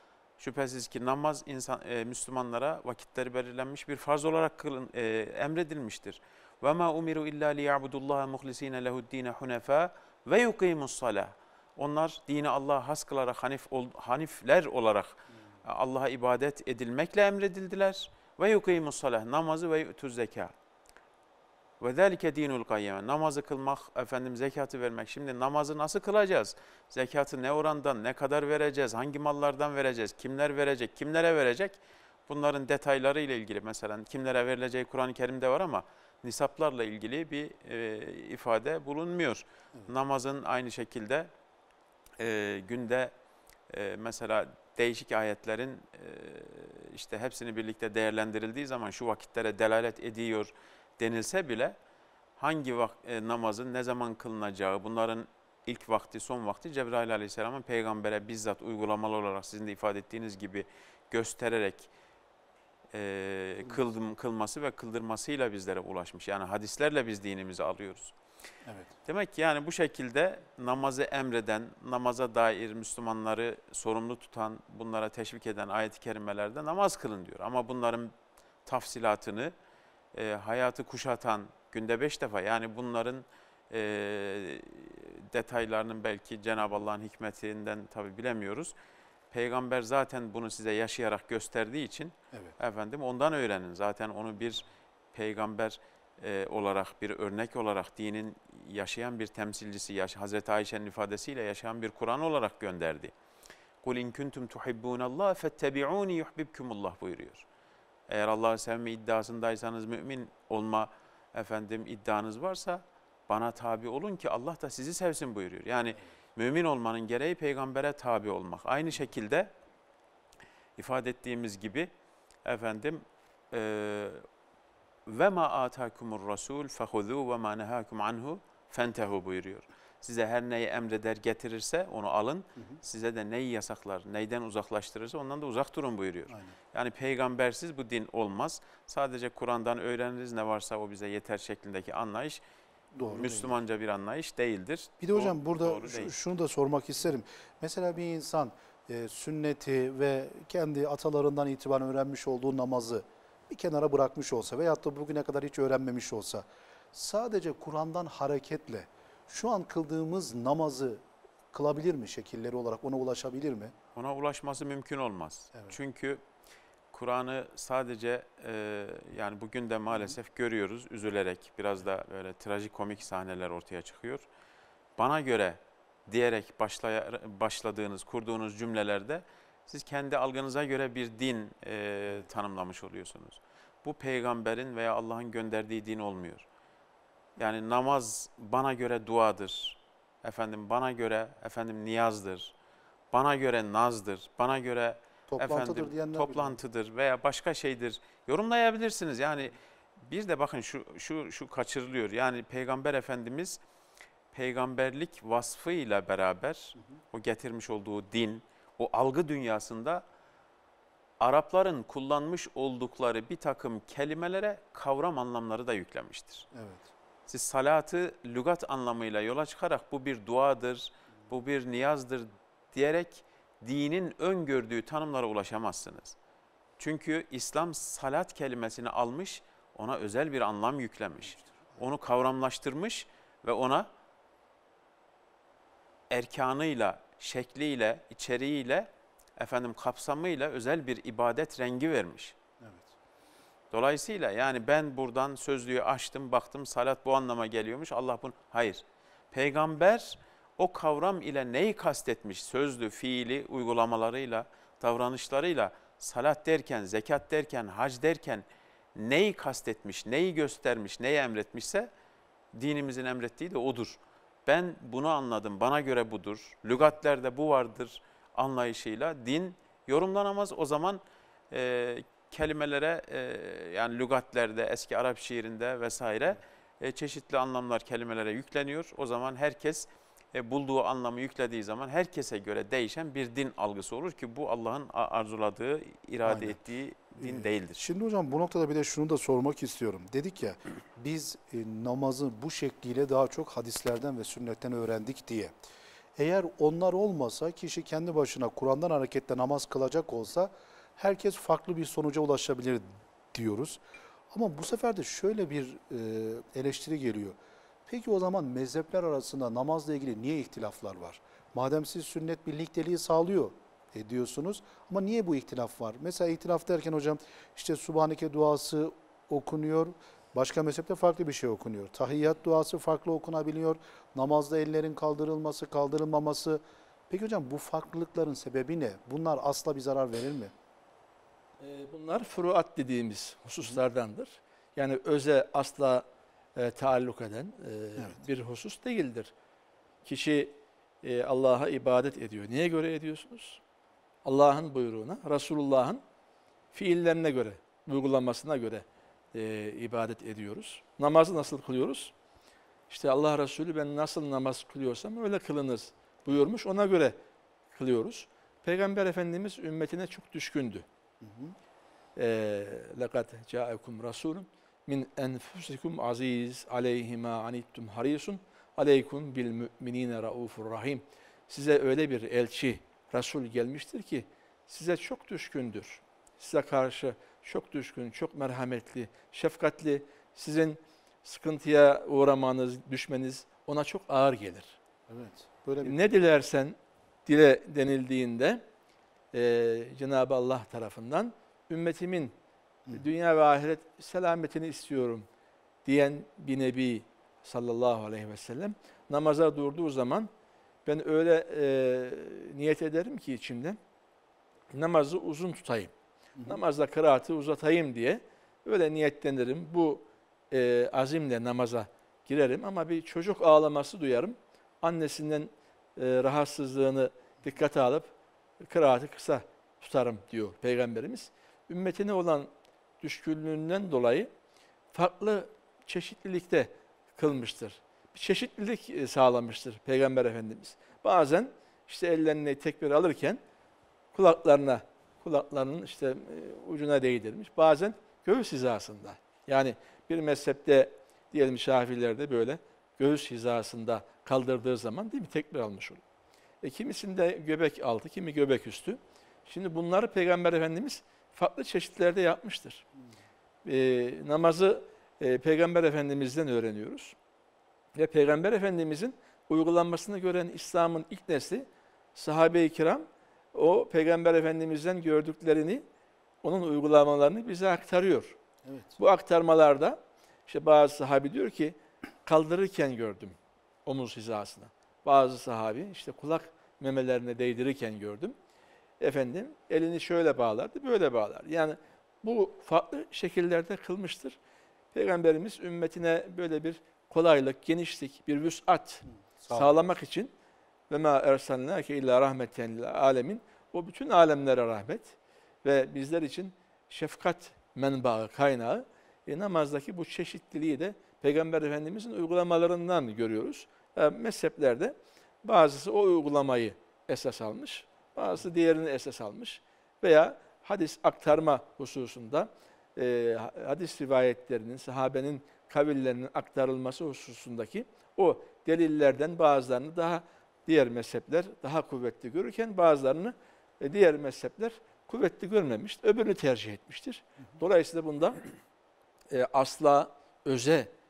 Şüphesiz ki namaz insan e, Müslümanlara vakitleri belirlenmiş bir farz olarak kılın, e, emredilmiştir. Ve ma umiru illa liya'budullaha muhlisine lehu'd-dine hunefa ve yuqimus salah. Onlar dini Allah'a has kılarak hanif hanifler olarak Allah'a ibadet edilmekle emredildiler. Ve yuqimus salah namazı ve yu'tuz zeka. Ve zelike dinul kayyeme. Namazı kılmak, efendim zekatı vermek. Şimdi namazı nasıl kılacağız? Zekatı ne orandan, ne kadar vereceğiz, hangi mallardan vereceğiz, kimler verecek, kimlere verecek? Bunların detayları ile ilgili mesela kimlere verileceği Kur'an-ı Kerim'de var ama nisaplarla ilgili bir e, ifade bulunmuyor. Namazın aynı şekilde e, günde e, mesela değişik ayetlerin işte hepsini birlikte değerlendirildiği zaman şu vakitlere delalet ediyor denilse bile hangi namazın ne zaman kılınacağı, bunların ilk vakti, son vakti Cebrail Aleyhisselam'ın peygambere bizzat uygulamalı olarak sizin de ifade ettiğiniz gibi göstererek e, kıldım, kılması ve kıldırmasıyla bizlere ulaşmış. Yani hadislerle biz dinimizi alıyoruz. Evet. Demek ki yani bu şekilde namazı emreden, namaza dair Müslümanları sorumlu tutan, bunlara teşvik eden ayet-i kerimelerde namaz kılın diyor. Ama bunların tafsilatını e, hayatı kuşatan günde beş defa yani bunların e, detaylarının belki Cenab-ı Allah'ın hikmetinden tabi bilemiyoruz. Peygamber zaten bunu size yaşayarak gösterdiği için Evet. efendim ondan öğrenin. Zaten onu bir peygamber e, olarak, bir örnek olarak dinin yaşayan bir temsilcisi, yaş Hazreti Ayşe'nin ifadesiyle yaşayan bir Kur'an olarak gönderdi. Kul in kuntum tuhibbunallaha fettebi'uni yuhibbukumullah buyuruyor. Eğer Allah'ı sevme iddiasındaysanız mümin olma efendim iddianız varsa bana tabi olun ki Allah da sizi sevsin buyuruyor. Yani mümin olmanın gereği peygambere tabi olmak. Aynı şekilde ifade ettiğimiz gibi efendim eee ve ma atakumur rasul fehuzu ve ma nehakum anhu fentehu buyuruyor. Size her neyi emreder getirirse onu alın. Hı hı. Size de neyi yasaklar, neyden uzaklaştırırsa ondan da uzak durun buyuruyor. Aynen. Yani peygambersiz bu din olmaz. Sadece Kur'an'dan öğreniriz ne varsa o bize yeter şeklindeki anlayış Doğru. değil. Müslümanca bir anlayış değildir. Bir de O hocam burada şu- değil. şunu da sormak isterim. Mesela bir insan e, sünneti ve kendi atalarından itibaren öğrenmiş olduğu namazı bir kenara bırakmış olsa veyahut da bugüne kadar hiç öğrenmemiş olsa sadece Kur'an'dan hareketle şu an kıldığımız namazı kılabilir mi şekilleri olarak ona ulaşabilir mi? Ona ulaşması mümkün olmaz. Evet. Çünkü Kur'an'ı sadece e, yani bugün de maalesef görüyoruz üzülerek biraz da böyle trajikomik sahneler ortaya çıkıyor. Bana göre diyerek başlaya, başladığınız, kurduğunuz cümlelerde siz kendi algınıza göre bir din e, tanımlamış oluyorsunuz. Bu peygamberin veya Allah'ın gönderdiği din olmuyor. Yani namaz bana göre duadır. Efendim bana göre efendim niyazdır. Bana göre nazdır. Bana göre Toplantıdır efendim, bile. toplantıdır veya başka şeydir. Yorumlayabilirsiniz. Yani bir de bakın şu şu şu kaçırılıyor. Yani Peygamber Efendimiz peygamberlik vasfıyla beraber o getirmiş olduğu din, o algı dünyasında Arapların kullanmış oldukları bir takım kelimelere kavram anlamları da yüklemiştir. Evet. Siz salatı lügat anlamıyla yola çıkarak bu bir duadır, bu bir niyazdır diyerek dinin öngördüğü tanımlara ulaşamazsınız. Çünkü İslam salat kelimesini almış, ona özel bir anlam yüklemiş. Onu kavramlaştırmış ve ona erkanıyla, şekliyle, içeriğiyle, efendim kapsamıyla özel bir ibadet rengi vermiş. Evet. Dolayısıyla yani ben buradan sözlüğü açtım, baktım salat bu anlama geliyormuş. Allah bunu hayır. Peygamber o kavram ile neyi kastetmiş? Sözlü, fiili uygulamalarıyla, davranışlarıyla salat derken, zekat derken, hac derken neyi kastetmiş, neyi göstermiş, neyi emretmişse dinimizin emrettiği de odur. Ben bunu anladım, bana göre budur. Lügatlerde bu vardır anlayışıyla din yorumlanamaz. O zaman e, kelimelere e, yani lügatlerde, eski Arap şiirinde vesaire e, çeşitli anlamlar kelimelere yükleniyor. O zaman herkes bulduğu anlamı yüklediği zaman herkese göre değişen bir din algısı olur ki bu Allah'ın arzuladığı, irade Aynen. ettiği din Ee, değildir. Şimdi hocam bu noktada bir de şunu da sormak istiyorum. Dedik ya biz e, namazı bu şekliyle daha çok hadislerden ve sünnetten öğrendik diye. Eğer onlar olmasa kişi kendi başına Kur'an'dan hareketle namaz kılacak olsa herkes farklı bir sonuca ulaşabilir diyoruz. Ama bu sefer de şöyle bir e, eleştiri geliyor. Peki o zaman mezhepler arasında namazla ilgili niye ihtilaflar var? Madem siz sünnet birlikteliği sağlıyor e, diyorsunuz ama niye bu ihtilaf var? Mesela ihtilaf derken hocam işte Subhaneke duası okunuyor. Başka mezhepte farklı bir şey okunuyor. Tahiyyat duası farklı okunabiliyor. Namazda ellerin kaldırılması, kaldırılmaması. Peki hocam bu farklılıkların sebebi ne? Bunlar asla bir zarar verir mi? Ee, Bunlar furuat dediğimiz hususlardandır. Yani öze asla e, taalluk eden e, evet. bir husus değildir. Kişi e, Allah'a ibadet ediyor. Niye göre ediyorsunuz? Allah'ın buyruğuna, Resulullah'ın fiillerine göre, uygulamasına göre e, ibadet ediyoruz. Namazı nasıl kılıyoruz? İşte Allah Resulü ben nasıl namaz kılıyorsam öyle kılınız buyurmuş. Ona göre kılıyoruz. Peygamber Efendimiz ümmetine çok düşkündü. لَقَدْ جَاءَكُمْ رَسُولٌ min enfusikum aziz aleyhima anittum harisun aleykum bil müminine raufur rahim. Size öyle bir elçi, Resul gelmiştir ki size çok düşkündür. Size karşı çok düşkün, çok merhametli, şefkatli. Sizin sıkıntıya uğramanız, düşmeniz ona çok ağır gelir. Evet. Böyle bir Ne dilersen dile denildiğinde e, Cenab-ı Allah tarafından ümmetimin dünya ve ahiret selametini istiyorum diyen bir nebi sallallahu aleyhi ve sellem namaza durduğu zaman ben öyle e, niyet ederim ki içimde namazı uzun tutayım. Namazda kıraatı uzatayım diye öyle niyetlenirim. Bu e, azimle namaza girerim ama bir çocuk ağlaması duyarım. Annesinden e, rahatsızlığını dikkate alıp kıraatı kısa tutarım diyor Peygamberimiz. Ümmetine olan düşkünlüğünden dolayı farklı çeşitlilikte kılmıştır. Bir çeşitlilik e, sağlamıştır Peygamber Efendimiz. Bazen işte ellerini tekbir alırken kulaklarına, kulaklarının işte e, ucuna değdirmiş. Bazen göğüs hizasında. Yani bir mezhepte diyelim Şafilerde böyle göğüs hizasında kaldırdığı zaman değil mi tekbir almış oluyor. E, kimisinde göbek altı, kimi göbek üstü. Şimdi bunları Peygamber Efendimiz farklı çeşitlerde yapmıştır. E, namazı e, Peygamber Efendimiz'den öğreniyoruz. Ve Peygamber Efendimiz'in uygulanmasını gören İslam'ın ilk nesli sahabe-i kiram o Peygamber Efendimiz'den gördüklerini, onun uygulamalarını bize aktarıyor. evet. Bu aktarmalarda işte bazı sahabi diyor ki kaldırırken gördüm omuz hizasına. bazı sahabi işte kulak memelerine değdirirken gördüm. Efendim elini şöyle bağlardı, böyle bağlar. Yani bu farklı şekillerde kılmıştır. Peygamberimiz ümmetine böyle bir kolaylık, genişlik, bir vüsat Sağ sağlamak için ve ma ersalnake illa rahmeten lil alemin o bütün alemlere rahmet ve bizler için şefkat menbaı, kaynağı e, namazdaki bu çeşitliliği de Peygamber Efendimizin uygulamalarından görüyoruz. E, mezheplerde bazısı o uygulamayı esas almış, bazısı diğerini esas almış veya hadis aktarma hususunda e, hadis rivayetlerinin, sahabenin kavillerinin aktarılması hususundaki o delillerden bazılarını daha diğer mezhepler daha kuvvetli görürken bazılarını e, diğer mezhepler kuvvetli görmemiş, öbürünü tercih etmiştir. Dolayısıyla bunda e, asla öze,